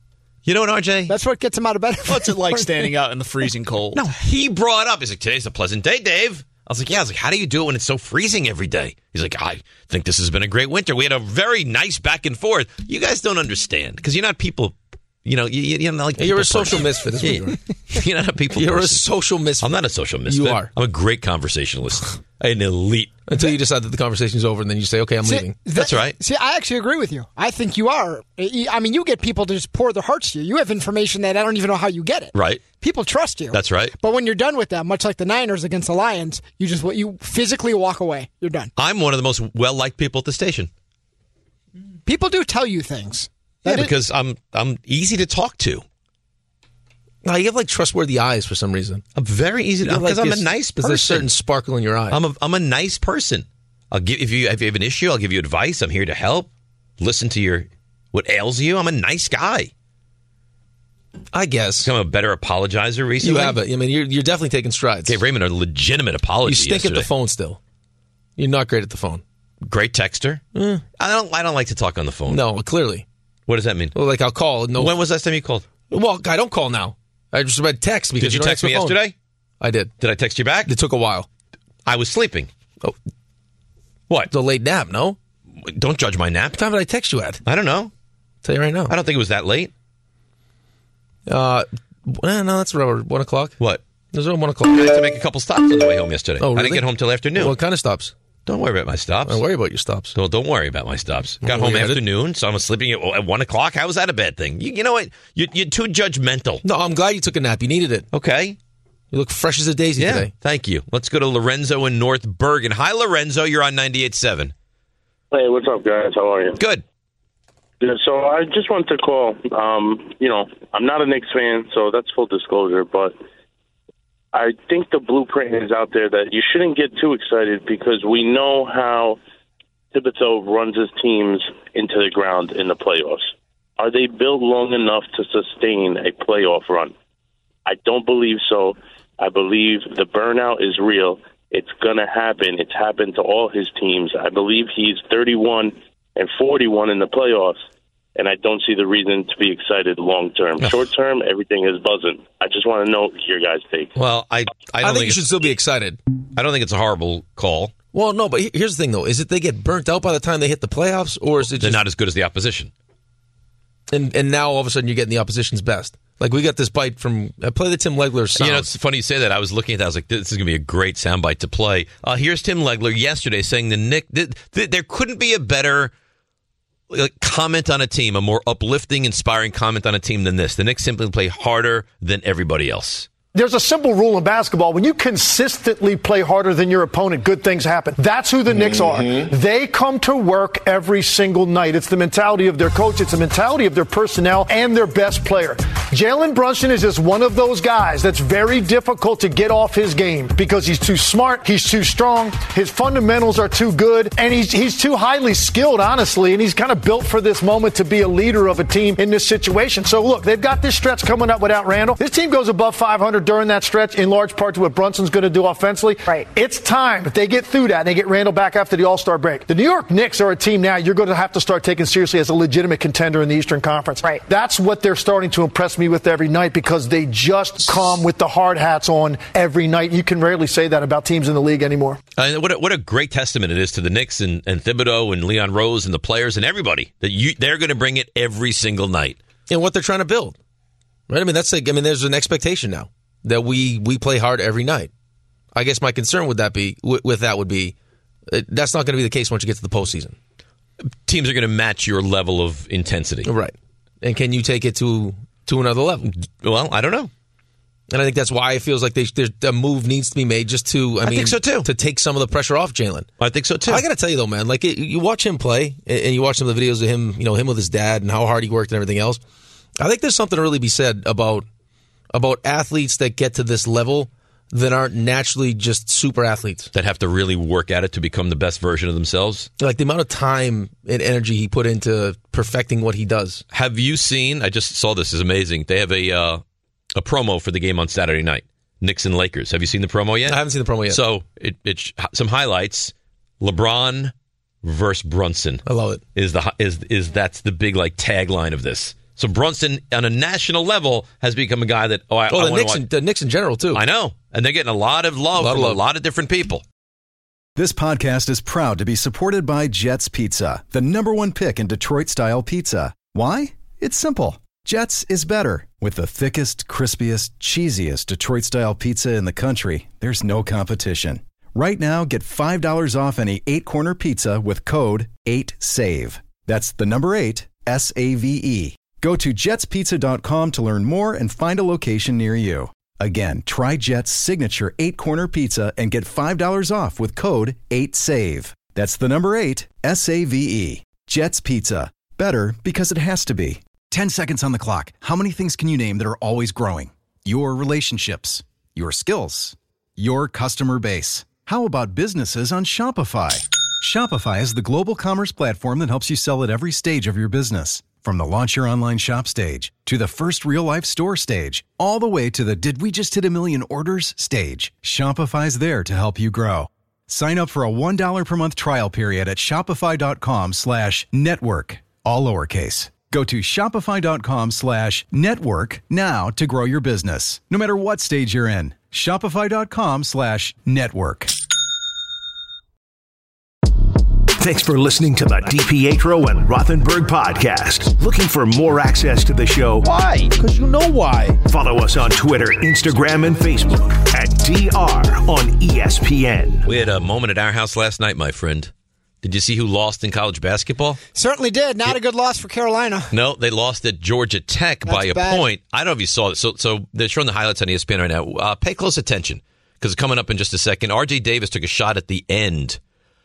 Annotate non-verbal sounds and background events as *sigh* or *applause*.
You know what, RJ? That's what gets him out of bed. What's it like standing out in the freezing cold? No, he brought up. He's like, "Today's a pleasant day, Dave." I was like, "Yeah." I was like, "How do you do it when it's so freezing every day?" He's like, "I think this has been a great winter. We had a very nice back and forth. You guys don't understand because you're not people. You know, you, you- you're not like Yeah, you're a people social person. misfit, is what you Yeah. *laughs* you're not a people. You're a social misfit. I'm not a social misfit. You are. I'm a great *laughs* conversationalist. An elite. Until you decide that the conversation's over, and then you say, "Okay, I'm leaving." That's right. See, I actually agree with you. I think you are. I I mean, you get people to just pour their hearts to you. You have information that I don't even know how you get it. Right. People trust you. That's right. But when you're done with that, much like the Niners against the Lions, you just you physically walk away. You're done. I'm one of the most well liked people at the station. People do tell you things. Yeah, That is- because I'm I'm easy to talk to. No, you have like trustworthy eyes for some reason. I'm very easy to- You have, like, because I'm a this- nice There's a person. certain sparkle in your eye. I'm a I'm a nice person. I'll give if you if you have an issue, I'll give you advice. I'm here to help. Listen to your what ails you. I'm a nice guy. I guess I'm a better apologizer you recently. have it. I mean, you're you're definitely taking strides. Gave Raymond a legitimate apology. you stink at yesterday. the phone still. You're not great at the phone. Great texter. I don't I don't like to talk on the phone. Eh. No, clearly. What does that mean? Well, like I'll call. No. *laughs* When was the last time you called? Well, I don't call now. I just read text because Did you don't text me answer the phone. yesterday? I did. Did I text you back? It took a while. I was sleeping. Oh. What? The late nap. No. Don't judge my nap. What time did I text you at? I don't know. tell you right now. I don't think it was that late. Uh, eh, no, that's around one o'clock. What? It was around one o'clock. I had to make a couple stops on the way home yesterday. I Oh, really? didn't get home till afternoon. What kind of stops? Don't worry about my stops. Don't worry about your stops. So don't worry about my stops. Got Well, home we had it. afternoon, so I'm sleeping at, at one o'clock. How is that a bad thing? You, you know what? You, you're too judgmental. No, I'm glad you took a nap. You needed it. Okay. You look fresh as a daisy Yeah. today. Thank you. Let's go to Lorenzo in North Bergen. Hi, Lorenzo. You're on 98.7. Hey, what's up, guys? How are you? Good. Yeah, so I just want to call. Um, you know, I'm not a Knicks fan, so that's full disclosure, but I think the blueprint is out there that you shouldn't get too excited because we know how Thibodeau runs his teams into the ground in the playoffs. Are they built long enough to sustain a playoff run? I don't believe so. I believe the burnout is real. It's going to happen. It's happened to all his teams. I believe he's 31 and 41 in the playoffs, and I don't see the reason to be excited long term. Short term, everything is buzzing. I just want to know your guys' take. Well, I, I don't think, you it's- should still be excited. I don't think it's a horrible call. Well, no, but he- here's the thing though: is it they get burnt out by the time they hit the playoffs, or is it They're just not as good as the opposition. and and now all of a sudden you're getting the opposition's best? Like we got this bite from I play the Tim Legler sound. You know, it's funny you say that. I was looking at that. I was like, this is going to be a great soundbite to play. Uh, here's Tim Legler yesterday saying the Nick, th- th- there couldn't be a better like, comment on a team, a more uplifting, inspiring comment on a team than this. The Knicks simply play harder than everybody else. There's a simple rule in basketball. When you consistently play harder than your opponent, good things happen. That's who the Knicks are. They come to work every single night. It's the mentality of their coach, it's the mentality of their personnel and their best player. Jalen Brunson is just one of those guys that's very difficult to get off his game because he's too smart, he's too strong, his fundamentals are too good, and he's, he's too highly skilled, honestly, and he's kind of built for this moment to be a leader of a team in this situation. So look, they've got this stretch coming up without Randall. This team goes above 500 during that stretch in large part to what Brunson's going to do offensively. Right. It's time if they get through that and they get Randall back after the All-Star break. The New York Knicks are a team now you're going to have to start taking seriously as a legitimate contender in the Eastern Conference. Right. That's what they're starting to impress me with every night because they just come with the hard hats on every night. You can rarely say that about teams in the league anymore. And what a, what a great testament it is to the Knicks and, and Thibodeau and Leon Rose and the players and everybody that you they're going to bring it every single night. And what they're trying to build, right? I mean, that's like I mean, there's an expectation now that we we play hard every night. I guess my concern would that be with, with that would be uh, that's not going to be the case once you get to the postseason. Teams are going to match your level of intensity. Right. And can you take it to to another level? Well, I don't know. And I think that's why it feels like they, there's a move needs to be made just to I I, mean think so, too. to take some of the pressure off Jalen. I think so too. I got to tell you though, man, like it, you watch him play and and you watch some of the videos of him, you know, him with his dad and how hard he worked and everything else. I think there's something to really be said about about athletes that get to this level that aren't naturally just super athletes. That have to really work at it to become the best version of themselves. Like the amount of time and energy he put into perfecting what he does. Have you seen? I just saw this. is amazing. They have a uh, a promo for the game on Saturday night. Knicks and Lakers. Have you seen the promo yet? I haven't seen the promo yet. So it, it's some highlights. LeBron versus Brunson. I love it. Is the hi- is is that's the big like tagline of this. So Brunson on a national level has become a guy that oh I, Oh, I the wanna Knicks, watch- in, the Knicks in general too. I know, and they're getting a lot of love Lot of from love. a lot of different people. This podcast is proud to be supported by Jets Pizza, the number one pick in Detroit style pizza. Why? It's simple. Jets is better. With the thickest, crispiest, cheesiest Detroit style pizza in the country, there's no competition. Right now, get $5 off any eight corner pizza with code 8SAVE. That's the number eight, S A V E. Go to jetspizza.com to learn more and find a location near you. Again, try Jet's signature eight corner pizza and get $5 off with code 8SAVE. That's the number eight, S A V E. Jet's Pizza. Better because it has to be. 10 seconds on the clock. How many things can you name that are always growing? Your relationships, your skills, your customer base. How about businesses on Shopify? Shopify is the global commerce platform that helps you sell at every stage of your business. From the launch your online shop stage to the first real life store stage, all the way to the did we just hit a million orders stage. Shopify's there to help you grow. Sign up for a $1 per month trial period at shopify.com slash network, all lowercase. Go to shopify.com slash network now to grow your business, no matter what stage you're in. Shopify.com slash network. Thanks for listening to the DiPietro and Rothenberg podcast. Looking for more access to the show? Why? Because you know why. Follow us on Twitter, Instagram, and Facebook at DR on E ESPN. We had a moment at our house last night, my friend. Did you see who lost in college basketball? Certainly did. Not a good loss for Carolina. No, they lost at Georgia Tech by That's a bad. point. I don't know if you saw it. So, so they're showing the highlights on ESPN right now. Uh, pay close attention because coming up in just a second, R.J. Davis took a shot at the end.